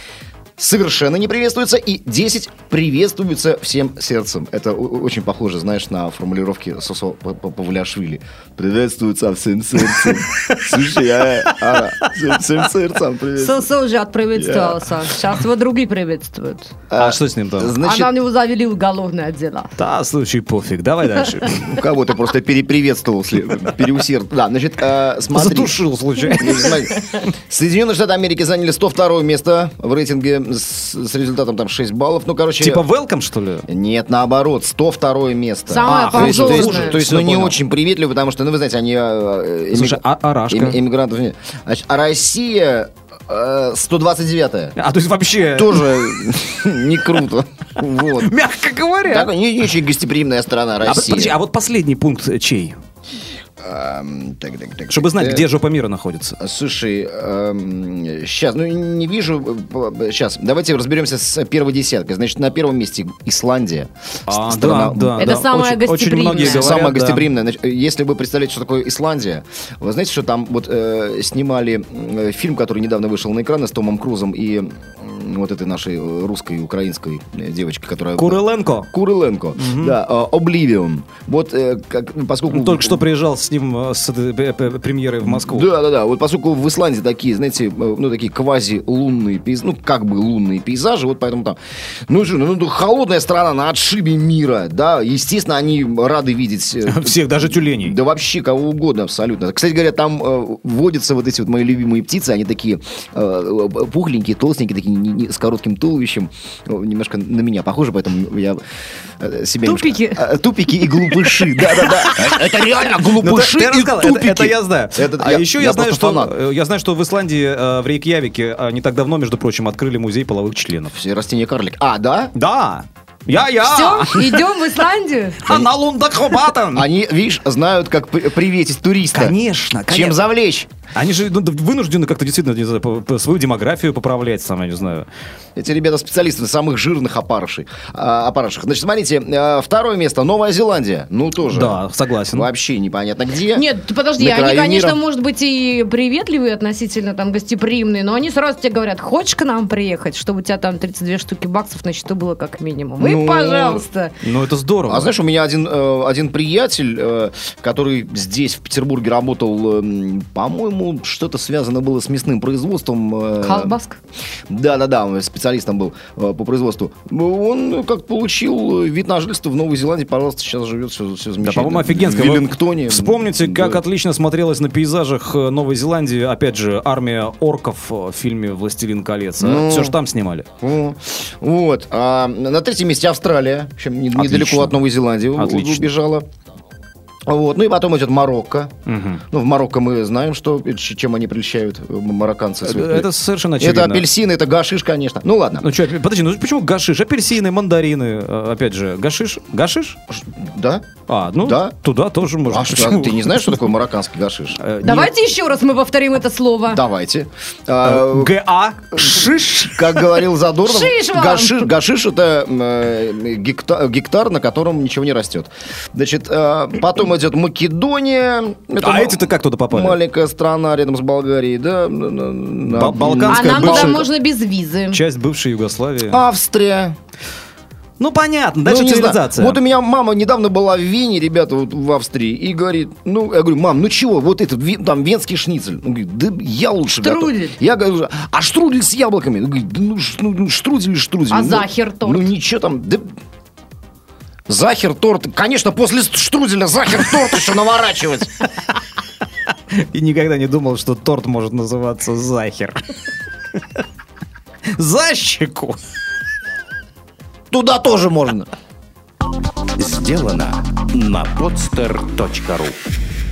совершенно не приветствуются, и 10 приветствуются всем сердцем. Это о- очень похоже, знаешь, на формулировки Сосо П- П- Павлиашвили. Приветствуются всем сердцем. Слушай, а, а, всем- всем сердцем привет. Сосо Э, уже отприветствовался. Сейчас его другие приветствуют. А что с ним там? Она у Значит, него завели уголовное дело. Да, случай пофиг, давай дальше. у кого ты просто переприветствовал, сли- переусерд. Да, значит, э, смотри. Затушил случай. Ну, смотри. Соединенные Штаты Америки заняли 102 место в рейтинге с, с результатом там 6 баллов. Ну, короче... Типа welcome, что ли? Нет, наоборот, 102 место. Самое А, то есть- То есть, позорное. Тоже. то есть, ну, Я не понял. очень приветливо, потому что, ну, вы знаете, они... э, э, эмиг- Слушай, а Арашка? эми- Эмигрантов нет. Значит, а Россия э, 129-я. А то есть вообще... Тоже не круто. Вот. Мягко говоря. Так, не, не очень гостеприимная страна А, вот, подожди, Россия. а вот последний пункт э, чей? Эм, так, так, так, Чтобы знать, э, где жопа мира находится. Слушай, сейчас, ну не вижу, сейчас, давайте разберемся с первой десяткой. Значит, на первом месте Исландия. А, С- страна- да, да, Это да. самое Очень- Очень многие гостеприимное. говорят, Самое да. гостеприимное. Значит, э, Если вы представляете, что такое Исландия, вы знаете, что там вот э, снимали э, фильм, который недавно вышел на экраны с Томом Крузом и м, вот этой нашей э, русской и украинской э, девочкой, которая... Куриленко. Куриленко. Да, э, Oblivion. Вот э, как, ну, поскольку... Только что приезжал с ним э, с этой, э, э, премьеры в Москву. Да, да, да. Вот поскольку в Исландии такие, знаете, э, ну такие квази-лунные пейзажи, ну как бы лунные пейзажи, вот поэтому там, ну что, ну ну, холодная страна на отшибе мира, да, естественно, они рады видеть э, Всех, даже тюленей. Да вообще кого угодно абсолютно. Кстати говоря, там э, водятся вот эти вот мои любимые птицы, они такие э, пухленькие, толстенькие, такие не- не- с коротким туловищем, Э, немножко на меня похоже, поэтому я э, себя немножко- Тупики. Э, тупики и глупыши, да-да-да. Э, Это реально Ну, глупыши ты- ты и рассказал, это, тупики. это я знаю. Это а еще я, знаю, просто что фанат. э, я знаю, что в Исландии э, в Рейкьявике э, не так давно, между прочим, открыли музей половых членов. Все растения карлик. А, да? Да, я Все, А! я. идем в Исландию. Она лундакхобатан. Они, видишь, знают, как при- приветить туриста. Конечно, Чем конечно. завлечь? Они же ну, д- вынуждены как-то действительно не знаю, по- по- свою демографию поправлять, сам я не знаю. Эти ребята специалисты на самых жирных опарышей. а, опарышах. Значит, смотрите, э, второе место Новая Зеландия. Ну тоже. Да, согласен. Вообще непонятно где. Нет, ты подожди, На они, краю конечно, мира. может быть и приветливые относительно, там, гостеприимные, но они сразу тебе говорят, хочешь к нам приехать, чтобы у тебя там 32 штуки баксов на счету было как минимум. И, Ну, пожалуйста. Ну, это здорово. А знаешь, у меня один, э, один приятель, э, который здесь, в Петербурге, работал, э, м, по-моему, что-то связано было с мясным производством. э, Колбаск. Да-да-да, он специалистом был э, по производству. Ну, Он э, как получил э, вид на жительство в Новой Зеландии, пожалуйста, сейчас живет, все, замечательно. Да, А, по-моему, офигенская. В Веллингтоне. Вспомните, как Да. отлично смотрелось на пейзажах э, Новой Зеландии, опять же, армия орков э, в фильме «Властелин колец». Ну. Все же там снимали. О, Вот. А на третьем месте Австралия, в общем, не- недалеко Отлично. от Новой Зеландии у- Отлично. убежала. Вот. Ну и потом идет Марокко. Ну, в Марокко мы знаем, что, ч- чем они прельщают э, марокканцы. Это, своих. это совершенно очевидно. это апельсины, это гашиш, конечно. Ну ладно. Ну чё, опе- подожди, ну почему гашиш? Апельсины, мандарины, э, опять же, гашиш? Гашиш? Ш- Да? А, ну, Да. туда тоже можно. А что, ты не знаешь, что такое марокканский гашиш? Э, не- Давайте еще раз мы повторим это слово. Давайте. э, А, ГА? Шиш? Как говорил Задорнов, Шиш вам! гашиш, гашиш это э, гекта- гектар, на котором ничего не растет. Значит, э, потом идет Македония. Это А ма- эти-то как туда попали? Маленькая страна рядом с Болгарией, да? на- на- на- Ба- А Балканская нам бывшая- туда можно без визы. Часть бывшей Югославии. Австрия. Ну понятно, дальше А. Ну, не знаю. цивилизация. Вот у меня мама недавно была в Вене, ребята, вот в Австрии, и говорит, ну, я говорю, мам, ну чего, вот этот, ви- там, венский шницель. Он говорит, да я лучше Штрудель. готов». Я говорю, а штрудель с яблоками? Он говорит, «Да ну, ш- ну, штрудель и штрудель. А Ну, захер торт? Ну, ничего там, да... Захер торт, конечно, после штруделя захер торт еще наворачивать. И никогда не думал, что торт может называться захер. За щеку. Туда тоже можно. Сделано на podster.ru